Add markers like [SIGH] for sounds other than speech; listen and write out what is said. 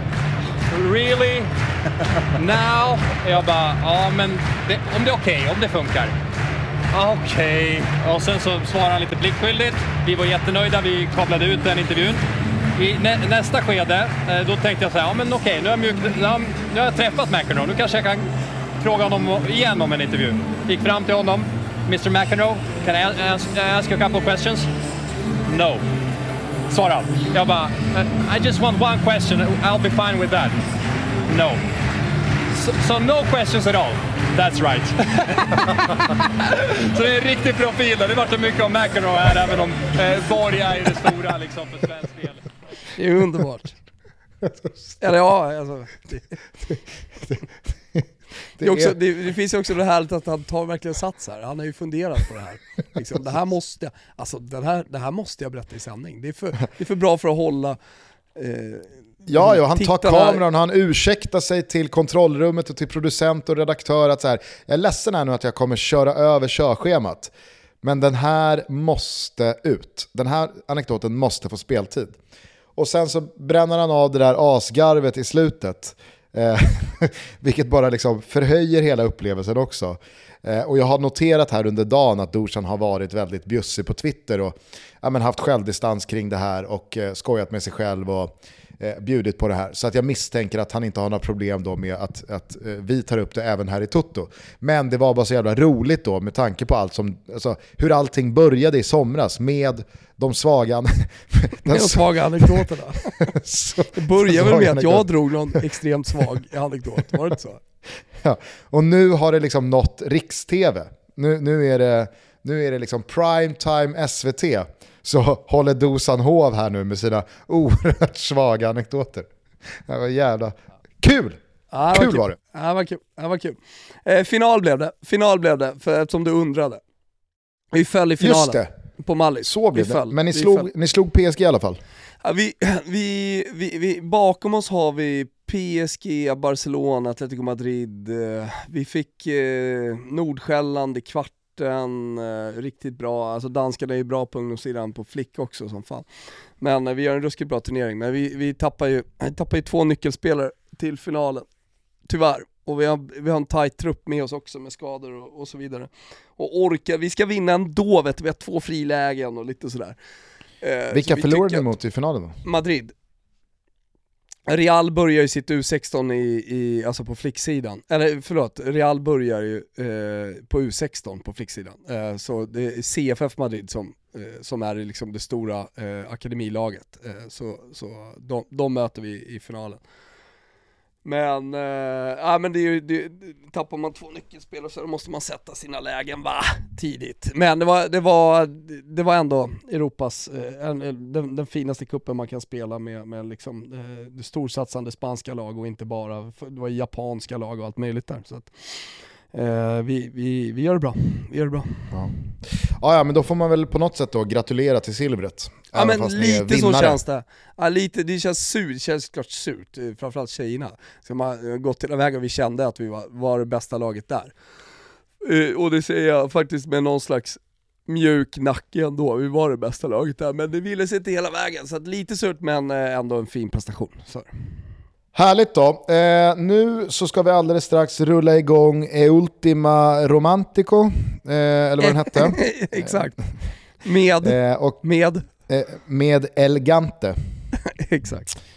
Really? [LAUGHS] Now? Jag bara, ja men det, om det är okej, okay, om det funkar. Okej. Okay. Och sen så svarade han lite pliktskyldigt. Vi var jättenöjda, vi kablade ut den intervjun. I nä nästa skede, eh, då tänkte jag så här, ja men okej, okay, nu, nu, nu har jag träffat McEnroe, nu kanske jag kan fråga honom igen om en intervju. Gick fram till honom, Mr McEnroe, can I ask, ask you a couple of questions? No. Svarade han. Jag bara, I just want one question, I'll be fine with that. No. So, so no questions at all. That's right. [LAUGHS] så det är en riktig profil. Det vart mycket om McEnroe här, även om eh, Borg är det stora liksom, för svensk del. Det är underbart. Eller ja, alltså. Det, det, det, också, det, det, finns ju också det här att han tar verkligen sats här. Han har ju funderat på det här. Liksom, det här måste jag, alltså, den här, det här måste jag berätta i sändning. Det är för, det är för bra för att hålla eh, Ja, ja, han tar kameran och han ursäktar sig till kontrollrummet och till producent och redaktör att så här, jag är ledsen här nu att jag kommer köra över körschemat. Men den här måste ut. Den här anekdoten måste få speltid. Och sen så bränner han av det där asgarvet i slutet. Eh, [LAUGHS] vilket bara liksom förhöjer hela upplevelsen också. Eh, och jag har noterat här under dagen att Dusan har varit väldigt bjussig på Twitter och ja, haft självdistans kring det här och eh, skojat med sig själv. och eh, bjudit på det här. Så att jag misstänker att han inte har några problem då med att, att eh, vi tar upp det även här i Toto. Men det var bara så jävla roligt då med tanke på allt som, alltså, hur allting började i somras med de svaga... [LAUGHS] de svaga anekdoterna. [LAUGHS] det började väl med att jag drog någon extremt svag anekdot, var det inte så? [LAUGHS] Ja, och nu har det liksom nått riks-tv. Nu, nu, är det, nu är det liksom prime time SVT så håller Dusan hov här nu med sina oerhört svaga anekdoter. Det var jävla kul! Ja, kul var, var det. Ja, var kul. Ja, var kul. Eh, final blev det, final blev det, för, eftersom du undrade. Vi föll i finalen. Just det. På Mallis. Så blev det. Men ni slog, ni slog PSG i alla fall. Ja, vi, vi, vi, vi, bakom oss har vi PSG, Barcelona, Atletico Madrid. Eh, vi fick eh, Nordsjälland i kvart sporten, eh, riktigt bra, alltså danskarna är ju bra på ungdomssidan på flick också som fan. Men eh, vi gör en ruskigt bra turnering, men vi, vi tappar ju, tappar ju två nyckelspelare till finalen, tyvärr. Och vi har, vi har en tight trupp med oss också med skador och, och så vidare. Och orkar, vi ska vinna ändå vet du, vi har två frilägen och lite sådär. Eh, Vilka så förlorade ni mot i finalen då? Madrid. Real börjar ju sitt U16 i, i, alltså på flicksidan, eller förlåt, Real börjar ju eh, på U16 på flicksidan. Eh, så det är CFF Madrid som, eh, som är liksom det stora eh, akademilaget. Eh, så så de, de möter vi i finalen. Men, äh, ja, men det är ju, det, tappar man två nyckelspelare så måste man sätta sina lägen va, tidigt. Men det var, det var, det var ändå Europas, äh, den, den, finaste kuppen man kan spela med, med liksom, äh, storsatsande spanska lag och inte bara, det var japanska lag och allt möjligt där. Så att, Uh, vi, vi, vi gör det bra. Vi gör det bra. Ja. Ah, ja, men då får man väl på något sätt då gratulera till silvret. Ja men lite så känns det. Ja, lite, det känns surt, det känns klart surt, eh, framförallt tjejerna. Så man har gått hela vägen och vi kände att vi var, var det bästa laget där. Uh, och det säger jag faktiskt med någon slags mjuk nacke ändå, vi var det bästa laget där, men det ville sig inte hela vägen. Så lite surt men ändå en fin prestation. Så. Härligt då. Eh, nu så ska vi alldeles strax rulla igång E Ultima Romantico, eh, eller vad den hette. [LAUGHS] Exakt. Med? Eh, och, med? Eh, med Elgante. [LAUGHS] Exakt.